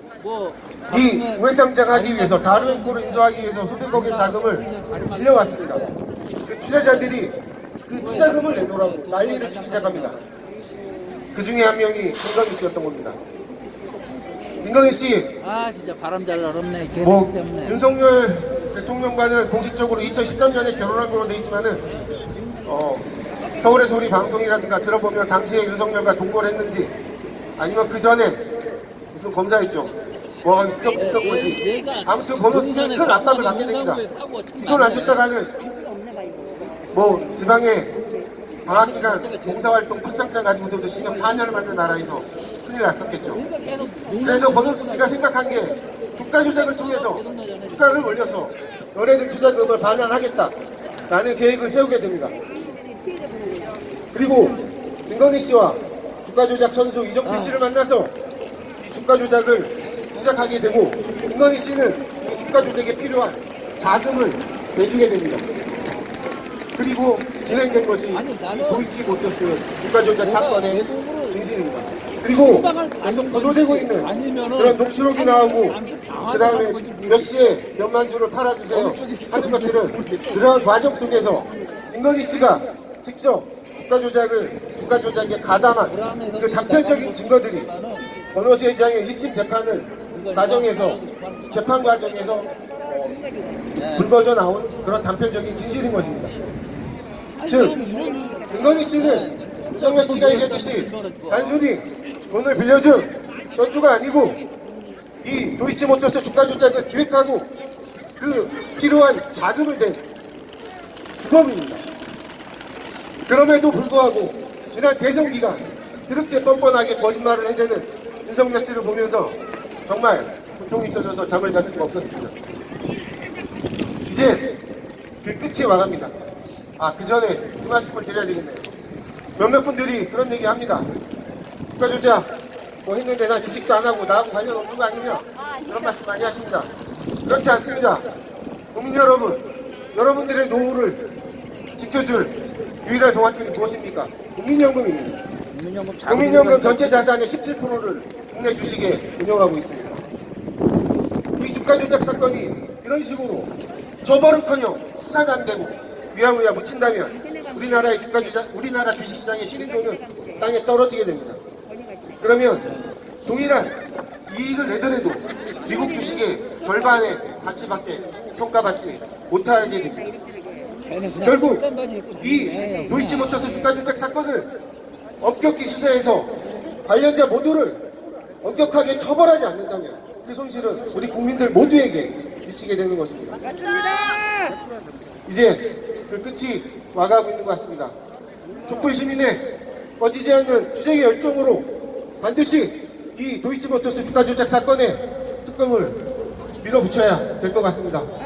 뭐이 우회상장하기 위해서 다른 꼴을 인수하기 위해서 수백억의 자금을 빌려왔습니다. 그 투자자들이 그 투자금을 내놓으라고 난리를 치기 시작합니다. 그 중에 한 명이 김건희 씨였던 겁니다. 김건희 씨, 아 진짜 바람 잘 개력 뭐 때문에 윤석열 대통령과는 공식적으로 2013년에 결혼한 걸로 돼 있지만은 어, 서울의 소리 방송이라든가 들어보면 당시에 윤석열과 동거를 했는지 아니면 그 전에 무슨 검사했죠. 뭐 있었 있었 건지 아무튼 번호 씨에 큰 압박을 받게 됩니다. 이걸 안 줬다가는 뭐 지방에 방학기간 봉사활동 풀장장 가지고도 징역 4년을 맞는 나라에서 큰일 났었겠죠. 그래서 권은수 씨가 생각한 게 주가 조작을 통해서 주가를 올려서 너네들 투자금을 반환하겠다 라는 계획을 세우게 됩니다. 그리고 김건희 씨와 주가 조작 선수 이정필 씨를 만나서 이 주가 조작을 시작하게 되고 김건희 씨는 이 주가 조작에 필요한 자금을 내주게 됩니다. 그리고 진행된 것이 이 도이치 모터스 주가 조작 사건의 진실입니다. 그리고 계속 보도되고 있는 그런 녹취록이 나오고 그 다음에 몇 시에 몇만 주를 팔아주세요 하는 것들은 그러한 과정 속에서 김건희 씨가 직접 주가 조작을 주가 조작에 가담한 그 단편적인 증거들이 변호사 회장의 1심 재판을 과정에서 재판 과정에서 어, 불거져 나온 그런 단편적인 진실인 것입니다. 즉 김건희 씨는 윤석열 씨가 얘기했듯이 단순히 돈을 빌려준 전주가 아니고 이 도이치모터스 주가 조작을 기획하고 그 필요한 자금을 낸 주범입니다. 그럼에도 불구하고 지난 대선 기간 그렇게 뻔뻔하게 거짓말을 해대는 윤석열 씨를 보면서 정말 고통이 터져서 잠을 잘 수가 없었습니다. 이제 그 끝이 와갑니다. 아, 그 전에 이 말씀을 드려야 되겠네요. 몇몇 분들이 그런 얘기 합니다. 주가 조작 뭐 했는데 나 주식도 안 하고 나하고 관련 없는 거 아니냐? 그런 말씀 많이 하십니다. 그렇지 않습니다. 국민 여러분, 여러분들의 노후를 지켜줄 유일한 동화줄이 무엇입니까? 국민연금입니다. 국민연금 잘 국민연금 전체 자산의 17%를 국내 주식에 운영하고 있습니다. 이 주가 조작 사건이 이런 식으로 처벌은커녕 수사도 안 되고 위야무야 묻힌다면 우리나라의 주가 조작, 우리나라 주식시장의 신인도는 땅에 떨어지게 됩니다. 그러면 동일한 이익을 내더라도 미국 주식의 절반의 가치밖에 평가받지 못하게 됩니다. 결국 이 도이치모터스 주가 조작 사건을 엄격히 수사해서 관련자 모두를 엄격하게 처벌하지 않는다면 그 손실은 우리 국민들 모두에게 미치게 되는 것입니다. 이제 그 끝이 와가고 있는 것 같습니다. 촛불 시민의 꺼지지 않는 투쟁의 열정으로 반드시 이 도이치모터스 주가 조작 사건에 특검을 밀어붙여야 될 것 같습니다.